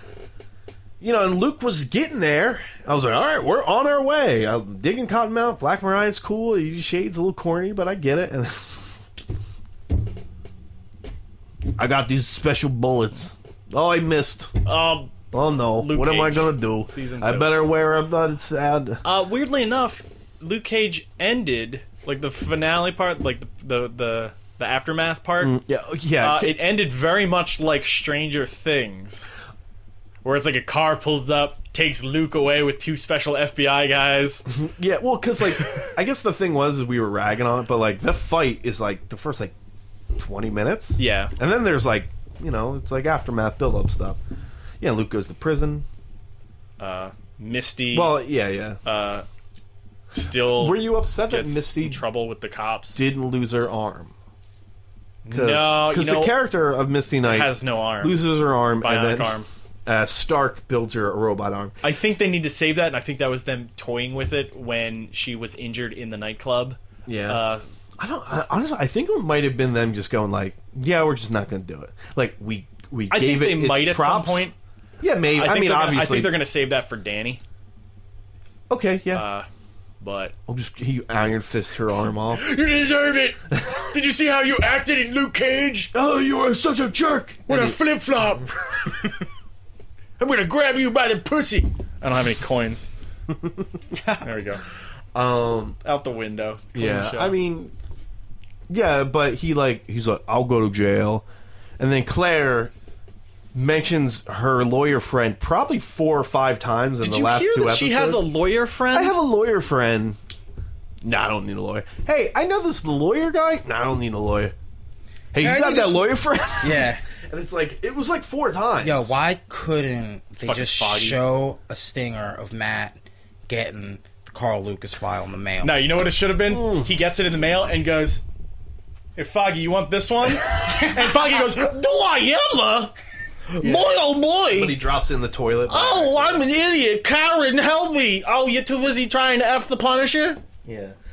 you know, and Luke was getting there. I was like, all right, we're on our way. I'm digging Cottonmouth. Black Mariah's cool. Shade's a little corny, but I get it. And I, was like, I got these special bullets. Oh, I missed. Um, Oh, no. Luke what am I Cage, going to do? season I two. better wear a blood sad. uh, weirdly enough, Luke Cage ended like the finale part, like the the the, the aftermath part. Yeah, oh, yeah. Uh, it ended very much like Stranger Things, where it's like a car pulls up, takes Luke away with two special FBI guys. Yeah, well, because like I guess the thing was is we were ragging on it, but like the fight is like the first like twenty minutes. Yeah. and then there's like you know it's like aftermath build up stuff. Yeah, Luke goes to prison. Uh, Misty, Well, yeah, yeah. uh, still Were you upset that gets Misty in trouble with the cops. didn't lose her arm? Cause, No, you 'cause know- the character of Misty Knight has no arm. loses her arm, bionic and then arm. Uh, Stark builds her a robot arm. I think they need to save that, and I think that was them toying with it when she was injured in the nightclub. Yeah. Uh, I don't. I, honestly, I think it might have been them just going like, "Yeah, we're just not going to do it." Like we we I gave think they it its might at props. some point. Yeah, maybe. I, I, think mean, they're gonna- obviously. I think they're going to save that for Danny. Okay, yeah. Uh, but I'll just he iron fist her arm off. you deserved it. Did you see how you acted in Luke Cage? oh, you are such a jerk! What a flip flop! I'm gonna grab you by the pussy. I don't have any coins. there we go. Um, Out the window. Clean yeah. show. I mean, yeah, but he like he's like, I'll go to jail, and then Claire mentions her lawyer friend probably four or five times in did the you last hear two that episodes. she has a lawyer friend? I have a lawyer friend. No, I don't need a lawyer. Hey, I know this lawyer guy. No, I don't need a lawyer. Hey, Yeah, I you got need that this- lawyer friend? Yeah. and it's like it was like four times. Yo, why couldn't they fucking just foggy. show a stinger of Matt getting the Carl Lucas file in the mail? No, you know what it should have been? Hmm. He gets it in the mail and goes, Hey, Foggy, you want this one? and Foggy goes, Do I ever? Boy, oh But he boy. drops in the toilet. by Oh, I'm an idiot. Karen, help me. Oh, you're too busy trying to F the Punisher? Yeah.